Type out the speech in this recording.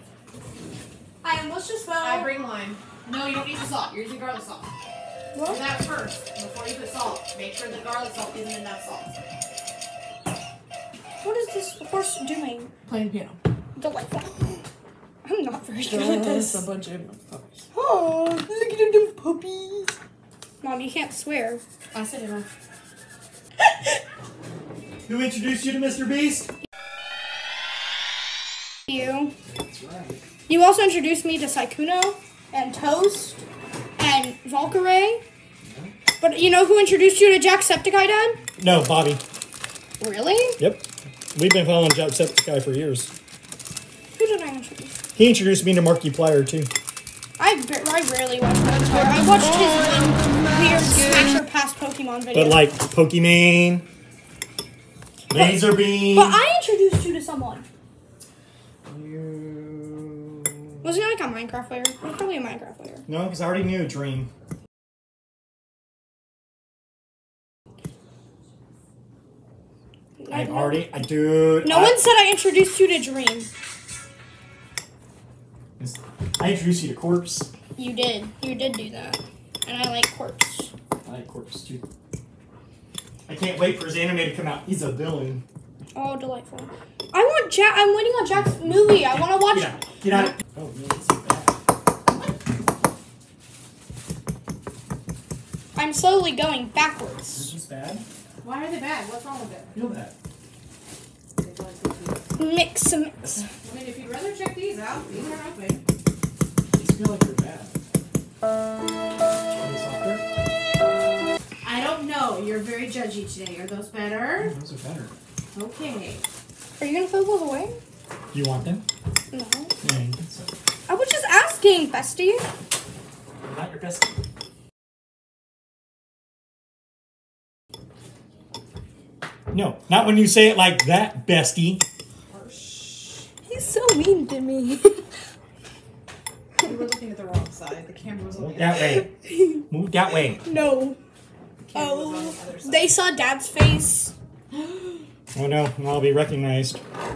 am. Let's just spell. I bring lime. No, you don't need the salt. You're using garlic salt. Do What? that first before you put salt. Make sure the garlic salt isn't enough salt. What is this horse doing? Playing piano. Delightful. I'm not very good at this. bunch of puppies. Oh, look at them puppies. Mom, you can't swear. I said it. Who introduced you to Mr. Beast? You. That's right. You also introduced me to Sykkuno and Toast and Valkyrae. But you know who introduced you to Jacksepticeye, Dad? No, Bobby. Really? Yep. We've been following Jacksepticeye for years. Who did I introduce? He introduced me to Markiplier too. I, I rarely watch that. I watched his um, weird Smasher Pass Pokemon video. But like Pokemon, LazarBeam. But I introduced you to someone. You... Wasn't he like a Minecraft player? He probably a Minecraft player. No, because I already knew Dream. I've already, I dude. No I, one said I introduced you to Dream. I introduced you to Corpse. You did. You did do that. And I like Corpse. I like Corpse too. I can't wait for his anime to come out. He's a villain. Oh, delightful. I want Jack. I'm waiting on Jack's movie. I want to watch. Get out. Get out. Oh man, this is bad. I'm slowly going backwards. This is bad. Why are they bad? What's wrong with it? Feel that. Mix, mix. I mean, if you'd rather check these out, these are open. These feel like they're bad. Are they softer? I don't know. You're very judgy today. Are those better? Those are better. Okay. Are you gonna throw those away? You want them? No. Yeah, you think so. I was just asking, bestie. Not your best. No, not when you say it like that, bestie. He's so mean to me. You were looking at the wrong side. The camera was Move the that way. Move that way. no. Oh. camera was on the Oh, other side. they saw Dad's face. Oh no, I'll be recognized